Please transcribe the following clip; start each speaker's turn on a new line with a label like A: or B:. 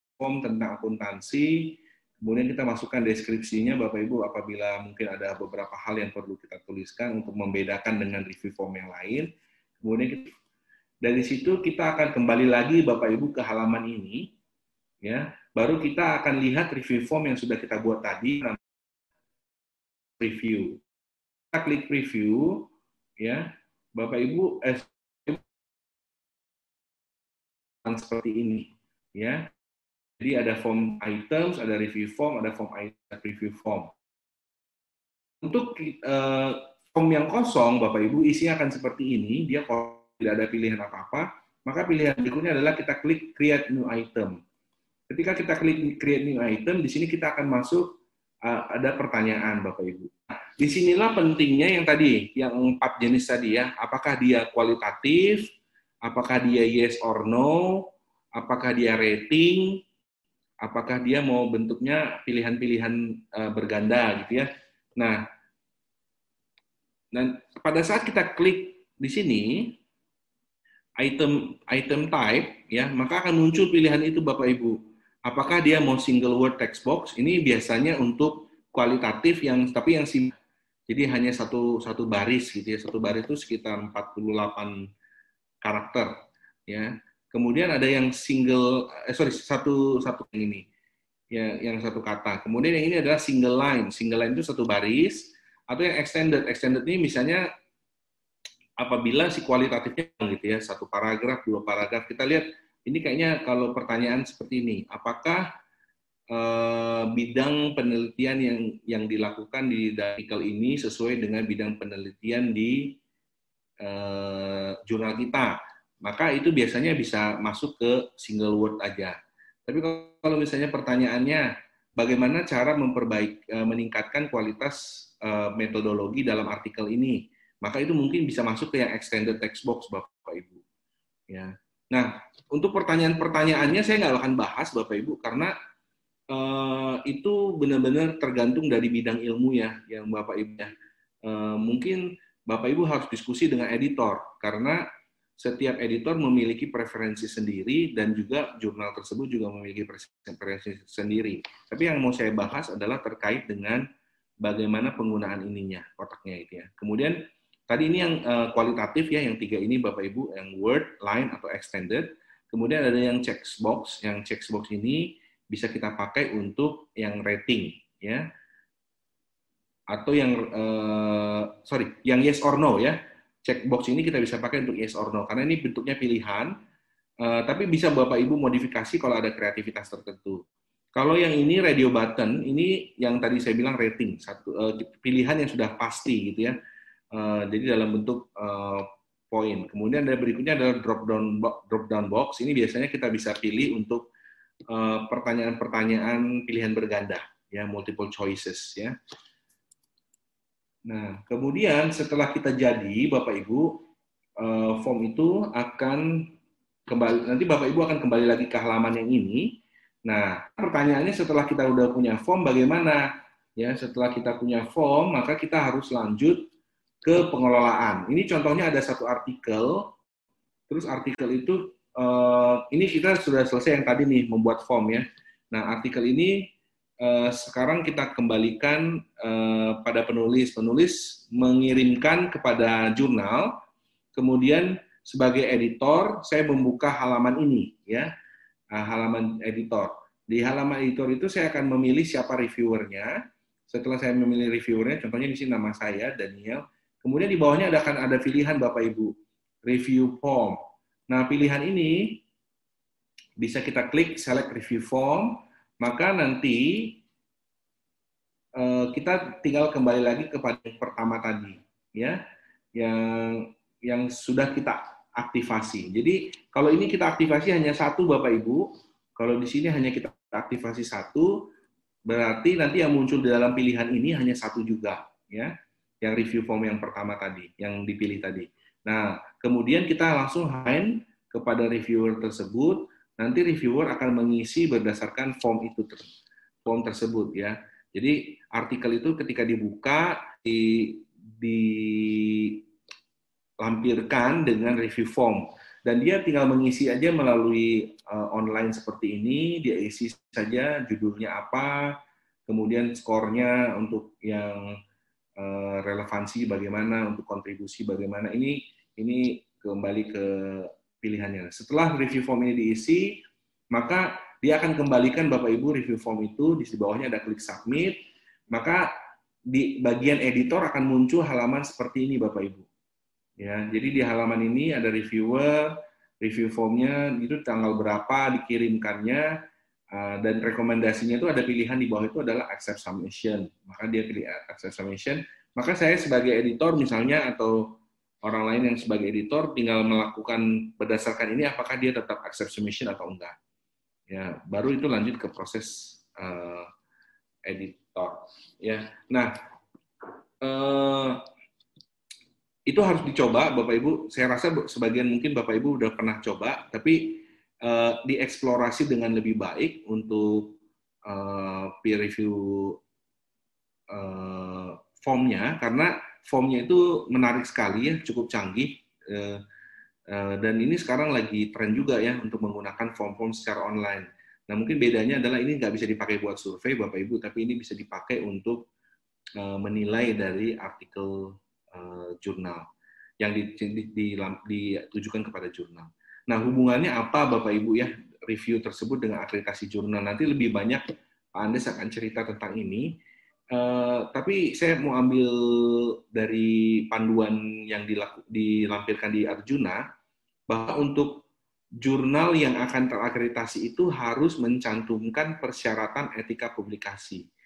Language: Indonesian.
A: form tentang akuntansi, kemudian kita masukkan deskripsinya Bapak Ibu apabila mungkin ada beberapa hal yang perlu kita tuliskan untuk membedakan dengan review form yang lain. Kemudian kita, dari situ kita akan kembali lagi Bapak Ibu ke halaman ini, ya. Baru kita akan lihat review form yang sudah kita buat tadi, review. Kita klik review, ya. Bapak Ibu eh, seperti ini ya. Jadi ada form items, ada review form, ada form item, review form. Untuk uh, form yang kosong, Bapak Ibu, isinya akan seperti ini. Dia tidak ada pilihan apa-apa. Maka pilihan berikutnya adalah kita klik create new item. Ketika kita klik create new item, di sini kita akan masuk uh, ada pertanyaan, Bapak Ibu. Di sinilah pentingnya yang tadi, yang empat jenis tadi ya. Apakah dia kualitatif, apakah dia yes or no, apakah dia rating, apakah dia mau bentuknya pilihan-pilihan uh, berganda gitu ya. Nah, dan pada saat kita klik di sini item item type ya, maka akan muncul pilihan itu Bapak Ibu. Apakah dia mau single word text box? Ini biasanya untuk kualitatif yang tapi yang sim jadi hanya satu satu baris gitu ya. Satu baris itu sekitar 48 karakter ya. Kemudian ada yang single eh, sorry satu satu yang ini ya yang satu kata. Kemudian yang ini adalah single line. Single line itu satu baris atau yang extended. Extended ini misalnya apabila si kualitatifnya gitu ya, satu paragraf, dua paragraf. Kita lihat ini kayaknya kalau pertanyaan seperti ini, apakah eh, bidang penelitian yang yang dilakukan di artikel ini sesuai dengan bidang penelitian di eh, jurnal kita? Maka itu biasanya bisa masuk ke single word aja. Tapi kalau misalnya pertanyaannya bagaimana cara memperbaik eh, meningkatkan kualitas eh, metodologi dalam artikel ini, maka itu mungkin bisa masuk ke yang extended text box Bapak Ibu. Ya. Nah, untuk pertanyaan-pertanyaannya saya nggak akan bahas Bapak Ibu karena uh, itu benar-benar tergantung dari bidang ilmu ya yang Bapak Ibu. Uh, mungkin Bapak Ibu harus diskusi dengan editor karena setiap editor memiliki preferensi sendiri dan juga jurnal tersebut juga memiliki preferensi sendiri. Tapi yang mau saya bahas adalah terkait dengan bagaimana penggunaan ininya, kotaknya itu ya. Kemudian tadi ini yang uh, kualitatif ya, yang tiga ini Bapak Ibu, yang word, line atau extended. Kemudian ada yang checkbox, yang checkbox ini bisa kita pakai untuk yang rating ya. Atau yang uh, sorry, yang yes or no ya checkbox ini kita bisa pakai untuk yes or no karena ini bentuknya pilihan uh, tapi bisa Bapak Ibu modifikasi kalau ada kreativitas tertentu. Kalau yang ini radio button ini yang tadi saya bilang rating satu uh, pilihan yang sudah pasti gitu ya. Uh, jadi dalam bentuk uh, poin. Kemudian ada berikutnya adalah drop down drop down box. Ini biasanya kita bisa pilih untuk pertanyaan-pertanyaan uh, pilihan berganda ya multiple choices ya. Nah, kemudian setelah kita jadi, Bapak Ibu, eh, form itu akan kembali nanti Bapak Ibu akan kembali lagi ke halaman yang ini. Nah, pertanyaannya setelah kita udah punya form bagaimana? Ya, setelah kita punya form, maka kita harus lanjut ke pengelolaan. Ini contohnya ada satu artikel, terus artikel itu eh, ini kita sudah selesai yang tadi nih membuat form ya. Nah, artikel ini Eh, sekarang kita kembalikan uh, pada penulis. Penulis mengirimkan kepada jurnal, kemudian sebagai editor saya membuka halaman ini, ya, halaman editor. Di halaman editor itu saya akan memilih siapa reviewernya. Setelah saya memilih reviewernya, contohnya di sini nama saya Daniel. Kemudian di bawahnya ada akan ada pilihan Bapak Ibu, review form. Nah pilihan ini bisa kita klik select review form maka nanti uh, kita tinggal kembali lagi kepada yang pertama tadi, ya, yang yang sudah kita aktivasi. Jadi kalau ini kita aktivasi hanya satu, Bapak Ibu. Kalau di sini hanya kita aktivasi satu, berarti nanti yang muncul di dalam pilihan ini hanya satu juga, ya, yang review form yang pertama tadi, yang dipilih tadi. Nah, kemudian kita langsung hand kepada reviewer tersebut nanti reviewer akan mengisi berdasarkan form itu form tersebut ya. Jadi artikel itu ketika dibuka di dilampirkan dengan review form dan dia tinggal mengisi aja melalui uh, online seperti ini, dia isi saja judulnya apa, kemudian skornya untuk yang uh, relevansi bagaimana, untuk kontribusi bagaimana. Ini ini kembali ke pilihannya. Setelah review form ini diisi, maka dia akan kembalikan Bapak Ibu review form itu, di bawahnya ada klik submit, maka di bagian editor akan muncul halaman seperti ini Bapak Ibu. Ya, jadi di halaman ini ada reviewer, review formnya itu tanggal berapa dikirimkannya, uh, dan rekomendasinya itu ada pilihan di bawah itu adalah accept submission. Maka dia pilih accept submission. Maka saya sebagai editor misalnya atau orang lain yang sebagai editor tinggal melakukan berdasarkan ini apakah dia tetap accept submission atau enggak. Ya, baru itu lanjut ke proses uh, editor. Ya, nah uh, itu harus dicoba Bapak Ibu. Saya rasa sebagian mungkin Bapak Ibu udah pernah coba, tapi uh, dieksplorasi dengan lebih baik untuk uh, peer review uh, formnya, karena formnya itu menarik sekali ya, cukup canggih. Uh, uh, dan ini sekarang lagi tren juga ya untuk menggunakan form-form secara online. Nah mungkin bedanya adalah ini nggak bisa dipakai buat survei Bapak Ibu, tapi ini bisa dipakai untuk uh, menilai dari artikel uh, jurnal yang di, di, di, ditujukan kepada jurnal. Nah, hubungannya apa Bapak Ibu ya review tersebut dengan akreditasi jurnal? Nanti lebih banyak Pak Andes akan cerita tentang ini. Uh, tapi saya mau ambil dari panduan yang dilaku, dilampirkan di Arjuna bahwa untuk jurnal yang akan terakreditasi itu harus mencantumkan persyaratan etika publikasi.